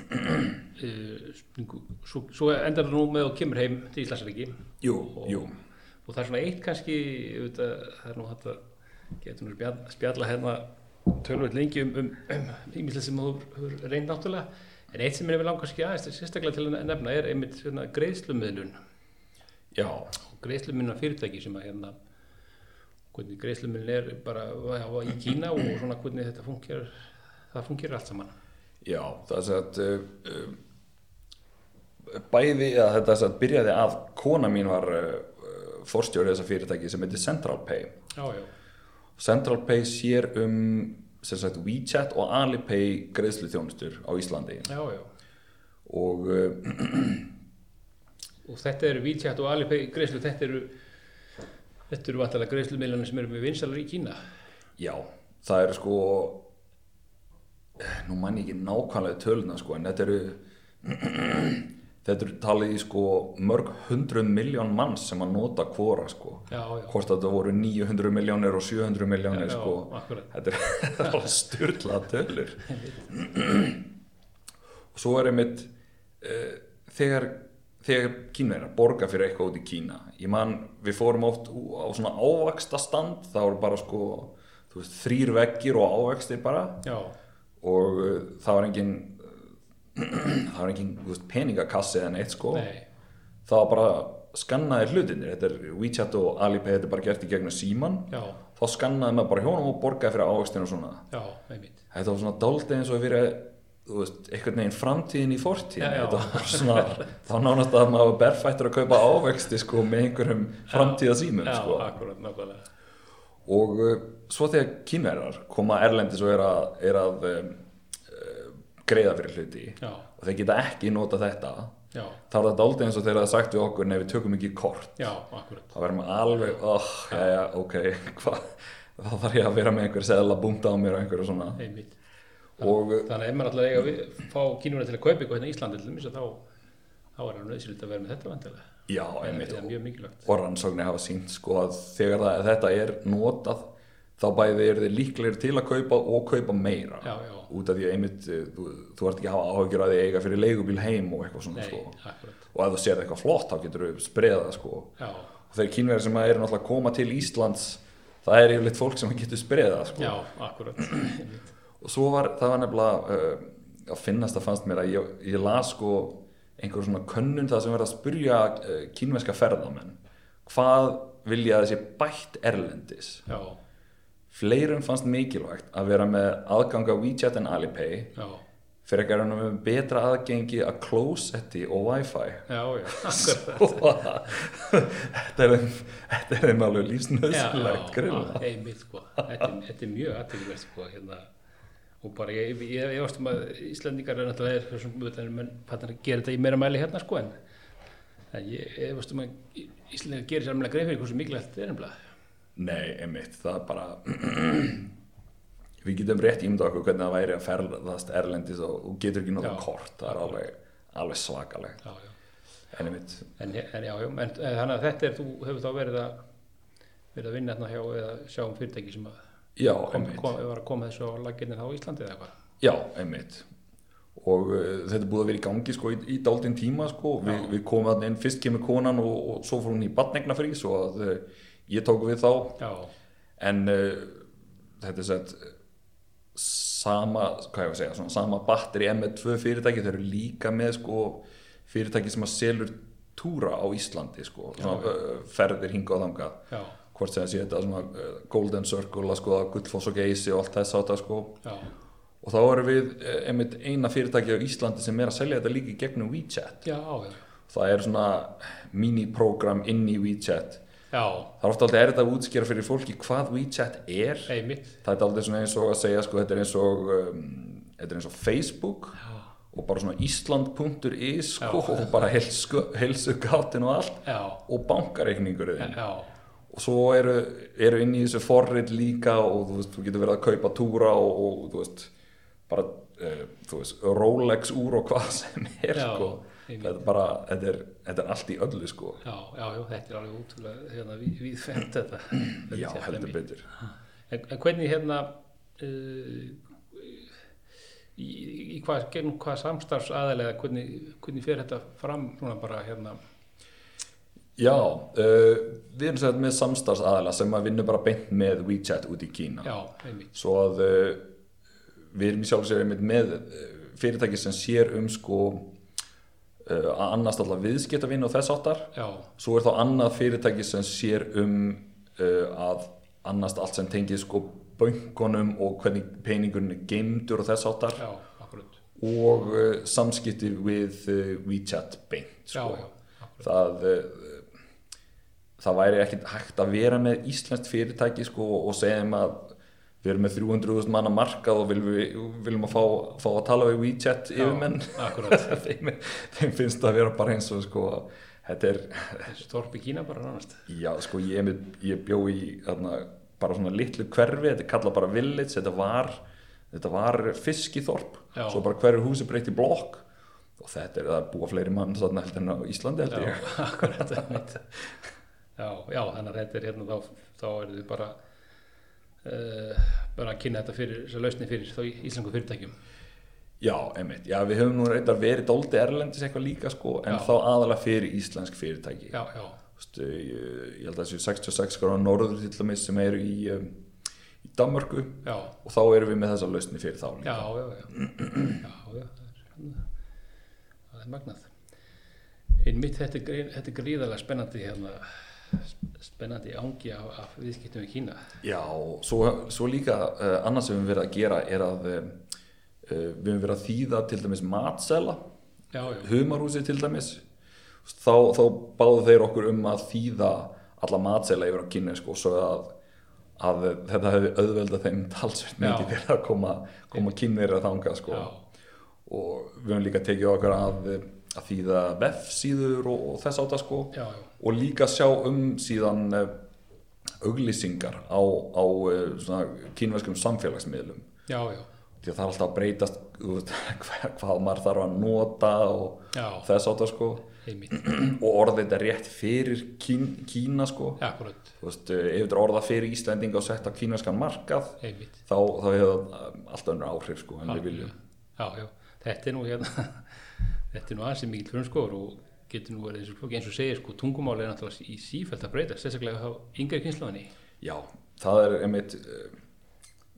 eh, springu- svo, svo endar það nú með að þú kemur heim til Íslandsriki Jú, jú. og það er svona eitt kannski auðvitað, það er nú hægt að getur nú spjalla, spjalla hérna tölvöld lengi um, um, um ímislega sem þú hefur reynd náttúrulega en eitt sem er yfir langar skjá aðeins sérstaklega til að nefna er einmitt svona greiðslumöðlun Já, og greiðslumöðlun fyrirtæki sem að hérna hvernig greiðslumöðlun er bara já, í Kína og svona hvernig þetta funkar það funkar allt saman já, það er satt uh, uh, bæði, eða þetta satt byrjaði að kona mín var uh, uh, forstjóri þessa fyrirtæki sem heitir CentralPay. já, já, CentralPay sér um sem sagt WeChat og Alipay greiðslu þjónustur á Íslandi já, já og uh, og þetta eru WeChat og Alipay greiðslu þetta eru þetta eru vantarlega greiðslumöðlunum sem eru með vinsalar í Kína Já, það eru sko eh, nú mann ég ekki nákvæmlega töluna sko en þetta eru þetta eru talið í sko mörg hundruð miljón manns sem að nota hvora sko já, já hvort að þetta voru 900 miljónir og 700 miljónir Já, sko akkurat. þetta er- þetta er alveg styrla tölur og svo er einmitt uh, þegar, þegar kínverðina borga fyrir eitthvað út í Kína ég man, við fórum oft ú- á svona ávaksta stand þá voru bara sko þú veist, þrýr veggir og ávakstir bara Já, og uh, það var engin það var engin þú veist, peningakassi eða neitt sko nei, það var bara skannaðir hlutinir þetta er WeChat og Alipay, þetta er bara gert í gegnum síman já, þá skannaði maður bara hjónum og borgaði fyrir ávextinu og svona já, einmitt þetta var svona dálítið eins og að vera þú veist, einhvern veginn framtíðin í fortíðin Já, já. þetta var svona, þá nánast að maður var berfættur að kaupa ávexti sko með einhverjum framtíðasímum Já, sko akkurat, nákvæmlega og uh, svo þegar kínverðar koma erlendis og er að, er að um, uh, greiða fyrir hluti Já, og þeir geta ekki nota þetta já, þá er það dálítið eins og þeir hafa sagt við okkur nei við tökum ekki kort já, akkurat þá verður maður alveg, oh, já, já, ok, hvað, þá þarf ég að vera með einhver seðla búnda á mér og einhverju svona. einmitt Og Þannig að ef maður alltaf eiga að við- fá kínuna til að kaupa eitthvað hérna í Íslandi til þess að þá þá er hann nöðsynlít að vera með þetta vantilega já, sko. einmitt, Það er og, mjög mikilvægt og rannsóknir hafa sínt sko að þegar það, þetta er notað, þá bæði eru þið líklegir til að kaupa og kaupa meira. Já, já, Út af því að einmitt, eh, þú, þú ert ekki að hafa áhyggjur að því eiga fyrir leigubíl heim og eitthvað svona, nei, sko. akkurat Og ef þú sér eitthvað flott, þá getur þú spreðað, sko. Já, Og þeir kínverðir sem eru náttúrulega að koma til Íslands, það er yfirleitt fólk sem getur spreðað, sko. já, akkurat einmitt. og svo var, það var nefnilega uh, að finnast að fannst mér að ég, ég las sko einhver svona könnun það sem verið að spurja uh, kínverska ferðamenn hvað vilja að þessi bætt erlendis Já, fleirum fannst mikilvægt að vera með aðganga WeChat en Alipay já, fyrir ekki að vera með betra aðgengi að Closetti og Wi-Fi já, já, akkurat Svo að- þetta er þeim- þetta er þeim alveg lífsnöðsilegt já, grunna einmitt sko þetta, er- þetta er mjög aðtækilvægt sko hérna. og bara ég, ég, ég varst um að Íslandingar er náttúrulega er, þessum, er, menn, fattar, gera þetta í meira mæli hérna sko en, en ég, ég varst um að Í- Íslendingar gerir sér alveg greið fyrir hversu mikilvægt þetta er nefnilega Nei, einmitt, það er bara við getum rétt ímynda okkur hvernig það væri að ferðast erlendis og, og getur ekki Já. náttúrulega kort það er alveg, alveg svakalegt já, já. en einmitt, En, en já, já, en, en þannig að þetta er þú hefur þá verið að verið að vinna hérna hjá eða sjá um fyrirtæki sem að já, kom, einmitt kom, var að koma þessu á laginni þá á Íslandi eða eitthvað já, einmitt og uh, þetta er búið að vera í gangi sko í, í dálítinn tíma sko, Vi, Já. við komum þarna inn, fyrst kemur konan og, og svo fór hún í batnegnafrí svo að uh, ég tók við þá já, en uh, þetta er sett sama, hvað ég var að segja, svona sama batteri M2 fyrirtæki, þeir eru líka með sko fyrirtæki sem að selur túra á Íslandi sko, svona uh, ferðir hinga og þangað já, hvort sem það sé þetta svona uh, Golden Circle að skoða Gullfoss og Geysi og allt þess átta sko já, og þá erum við uh, einmitt eina fyrirtæki á Íslandi sem er að selja þetta líka í gegnum WeChat já, já, það er svona mini-program inn í WeChat já, það er ofta alltaf erfitt að útskýra fyrir fólki hvað WeChat er einmitt, það er aldrei svona eins og að segja sko, þetta er eins og um, þetta er eins og Facebook já, og bara svona Ísland.is sko, Já. og bara helsu, helsu gátin og allt já. og bankareikningur þinn Já, og svo eru, eru inn í þessu forrið líka og þú veist, þú getur verið að kaupa túra og, og þú veist bara, uh, þú veist, Rolex úr og hvað sem er Já, sko einmitt. þetta er bara, þetta er, þetta er allt í öllu sko já, já, já, þetta er alveg útrúlega hérna, víðfæmt þetta. já, heldur betur En, en hvernig hérna, uh, í, í hvað, gegnum hvað samstarfs aðalega, hvernig, hvernig fer þetta fram núna bara hérna Já, uh, við erum sem sagt með samstarfsaðala sem að vinna bara beint með WeChat út í Kína. já, einmitt, Svo að uh, við erum í sjálf sér einmitt með uh, fyrirtæki sem sér um sko uh, að annast alltaf viðskiptavinn og þess áttar. já, Svo er þá annað fyrirtæki sem sér um uh, að annast allt sem tengið sko bönkunum og hvernig peningurinn er geimdur og þess áttar já, akkurat og uh, samskipti við uh, WeChat beint já, sko. já, það uh, það væri ekkert hægt að vera með íslenskt fyrirtæki sko og segja þeim að við erum með 300.000 manna markað og viljum, við, viljum að fá, fá að tala við WeChat já, yfirmenn akkurat, þeim, þeim finnst það að vera bara eins og sko þetta er, þessu þorpi Kína bara nánast Já, sko, ég, er með- ég bjó í þarna, bara svona litlu hverfi, þetta er kallað bara village, þetta var, þetta var fiskiþorp, Já. svo bara hverju húsi breytt í blokk og þetta er það búa fleiri mann þarna heldur en á Íslandi heldur já, ég. akkurat einmitt. já, já, þannig að þetta er hérna þá, þá er þið bara uh, bara að kynna þetta fyrir þessa lausni fyrir þá í íslengu fyrirtækjum Já, einmitt, já, við höfum nú reyndar verið dóldi erlendis eitthvað líka sko, en Já. þá aðalega fyrir íslensk fyrirtæki. já, já, Vistu, ég, ég held að þessu 66 gráða norður til dæmis sem eru í, um, í Danmörku já, og þá erum við með þessa lausni fyrir þá. líka. já, já, já, já, já það er, hérna- það er magnað einmitt þetta er, gríð- þetta er gríðalega spennandi hérna sp- spennandi ángi af, af viðskiptum í Kína Já, svo, svo líka uh, annars sem við höfum verið að gera er að uh, við höfum verið að þýða til dæmis matsela, já, já, humarhúsi til dæmis þá, þá báðu þeir okkur um að þýða alla matsela yfir á kynnesku og svo að, að þetta hefði auðveldað þeim talsveit Já. mikið fyrir að koma, koma kynneir að þanga sko. já, og við höfum líka tekið okkur að, að þýða vefsíður og, og þess átta sko já, já. og líka sjá um síðan uh, auglýsingar á, á uh, svona kínverskum samfélagsmiðlum Já, já, því að það er alltaf að breytast þú veist, hvað, hvað maður þarf að nota og já, þess átta sko einmitt, og orðið þetta rétt fyrir kín, Kína sko já, akkurat, þú veist, uh, ef þetta er orða fyrir Íslendinga og sett á kínverskan markað einmitt, Mm. þá, þá hefur það um, allt önnur áhrif sko en við viljum já, já, þetta er nú hérna, þetta er nú aðeins mikið frumskóður og getur nú verið eins og flóki, eins og segir sko, tungumáli er náttúrulega í sífælt að breyta, sérstaklega á yngri kynnslóðinni, Já, það er einmitt uh,